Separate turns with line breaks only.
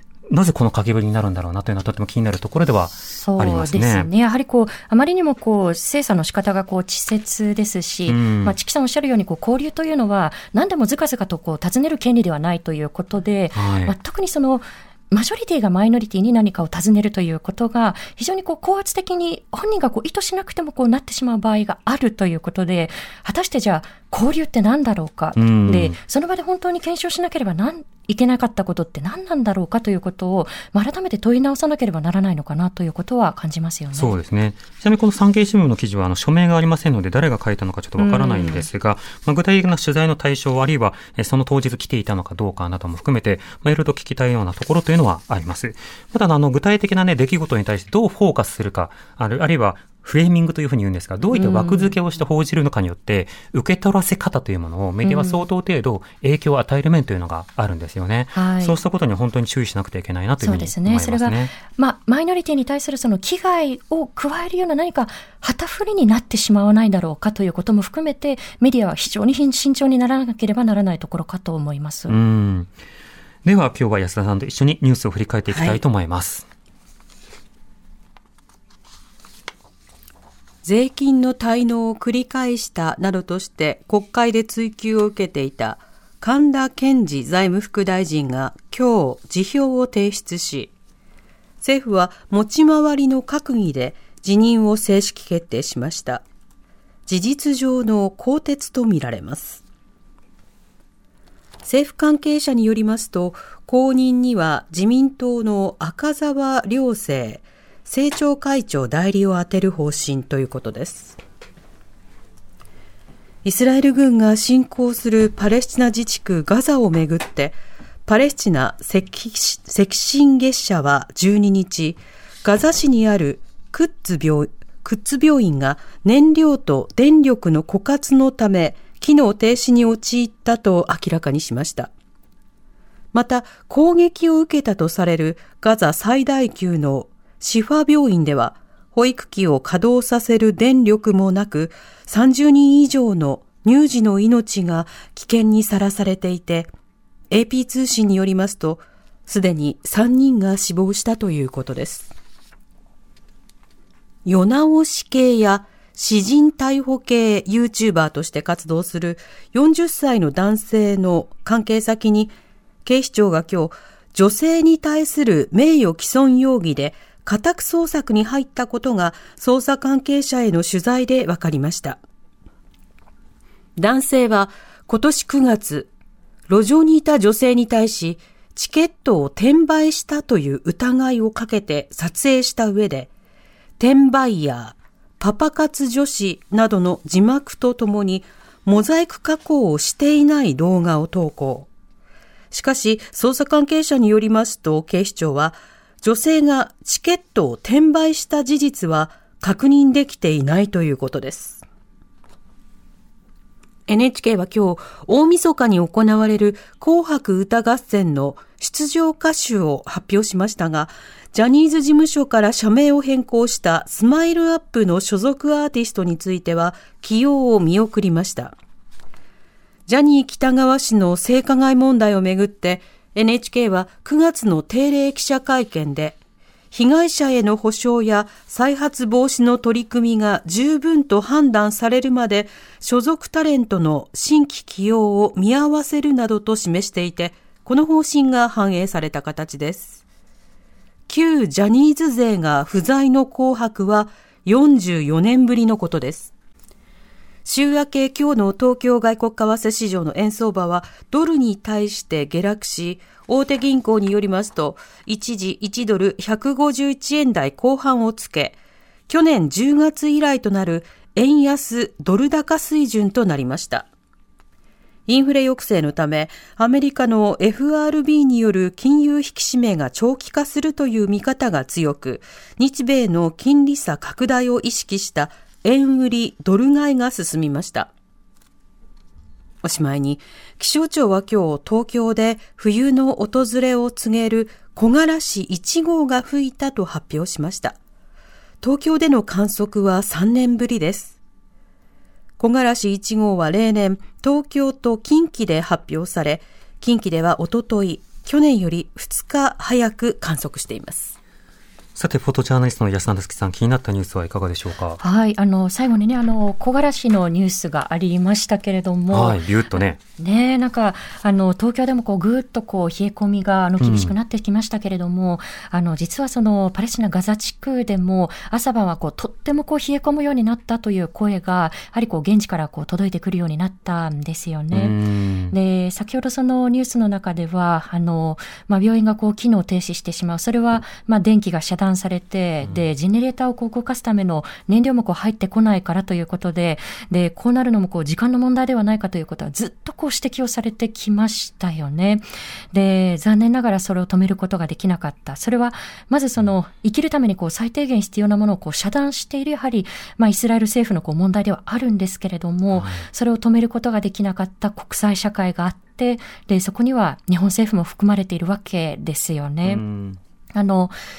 なぜこの書きぶりになるんだろうなというのはとても気になるところではあり
そう
ますね。
ですね。やはりこう、あまりにもこう、精査の仕方がこう、稚拙ですし、
うん
まあ、チキさんおっしゃるように、こう、交流というのは、何でもずかずかとこう、尋ねる権利ではないということで、
はい
まあ、特にその、マジョリティがマイノリティに何かを尋ねるということが、非常にこう高圧的に本人がこう意図しなくてもこうなってしまう場合があるということで、果たしてじゃあ交流って何だろうか。
うん
で、その場で本当に検証しなければなんいけなかったことって何なんだろうかということを、まあ、改めて問い直さなければならないのかなということは感じますよね。
そうですね。ちなみにこの産経新聞の記事はあの署名がありませんので誰が書いたのかちょっとわからないんですが、まあ、具体的な取材の対象あるいはその当日来ていたのかどうかなども含めて、まあ、いろいろと聞きたいようなところというのはあります。ただあの具体的なね出来事に対してどうフォーカスするか、あるあるいはフレーミングというふうに言うんですが、どういった枠付けをして報じるのかによって、受け取らせ方というものをメディアは相当程度影響を与える面というのがあるんですよね。はい、そうしたことに本当に注意しなくてはいけないなというふうに思いますね。そうですね。それが、
まあ、マイノリティに対するその危害を加えるような何か旗振りになってしまわないだろうかということも含めて、メディアは非常に慎重にならなければならないところかと思います。うん
では今日は安田さんと一緒にニュースを振り返っていきたいと思います。はい
税金の滞納を繰り返したなどとして国会で追及を受けていた神田健治財務副大臣が今日辞表を提出し、政府は持ち回りの閣議で辞任を正式決定しました。事実上の更迭とみられます。政府関係者によりますと、後任には自民党の赤澤良生政調会長代理を充てる方針ということです。イスラエル軍が侵攻するパレスチナ自治区ガザをめぐって、パレスチナ赤新月社は12日、ガザ市にあるクッツ病クッツ病院が燃料と電力の枯渇のため機能停止に陥ったと明らかにしました。また攻撃を受けたとされるガザ最大級のシファ病院では、保育器を稼働させる電力もなく、30人以上の乳児の命が危険にさらされていて、AP 通信によりますと、すでに3人が死亡したということです。世直し系や詩人逮捕系 YouTuber として活動する40歳の男性の関係先に警視庁が今日女性に対する名誉毀損容疑で家宅捜索に入ったことが捜査関係者への取材で分かりました。男性は今年9月、路上にいた女性に対し、チケットを転売したという疑いをかけて撮影した上で、転売ヤー、パパ活女子などの字幕とともに、モザイク加工をしていない動画を投稿。しかし、捜査関係者によりますと、警視庁は、女性がチケットを転売した事実は確認できていないということです。NHK は今日、大晦日に行われる紅白歌合戦の出場歌手を発表しましたが、ジャニーズ事務所から社名を変更したスマイルアップの所属アーティストについては起用を見送りました。ジャニー北川氏の性加害問題をめぐって NHK は9月の定例記者会見で、被害者への補償や再発防止の取り組みが十分と判断されるまで所属タレントの新規起用を見合わせるなどと示していて、この方針が反映された形です。旧ジャニーズ勢が不在の紅白は44年ぶりのことです。週明け今日の東京外国為替市場の円相場はドルに対して下落し、大手銀行によりますと、一時1ドル151円台後半をつけ、去年10月以来となる円安ドル高水準となりました。インフレ抑制のため、アメリカの FRB による金融引き締めが長期化するという見方が強く、日米の金利差拡大を意識した円売りドル買いが進みました。おしまいに、気象庁は今日東京で冬の訪れを告げる木枯らし1号が吹いたと発表しました。東京での観測は3年ぶりです。木枯らし1号は例年、東京と近畿で発表され、近畿ではおととい、去年より2日早く観測しています。
さて、フォトジャーナリストの安田月さん、気になったニュースはいかがでしょうか？
はい、あの、最後にね、あの、木枯らしのニュースがありましたけれども、
はい、ビューっとね。
ねなんか、あの、東京でもこう、ぐーっとこう、冷え込みが、あの、厳しくなってきましたけれども、うん、あの、実はその、パレスチナガザ地区でも、朝晩はこう、とってもこう、冷え込むようになったという声が、やはりこう、現地からこう、届いてくるようになったんですよね。で、先ほどそのニュースの中では、あの、まあ、病院がこう、機能停止してしまう。それは、まあ、電気が遮断されて、で、ジェネレーターをこう動かすための燃料もこう入ってこないからということで、で、こうなるのもこう時間の問題ではないかということはずっとこう指摘をされてきましたよね。で、残念ながらそれを止めることができなかった。それは、まずその、生きるためにこう最低限必要なものをこう遮断している、やはり、まあ、イスラエル政府のこう問題ではあるんですけれども、はい、それを止めることができなかった国際社会があって、で、そこには日本政府も含まれているわけですよね。あの、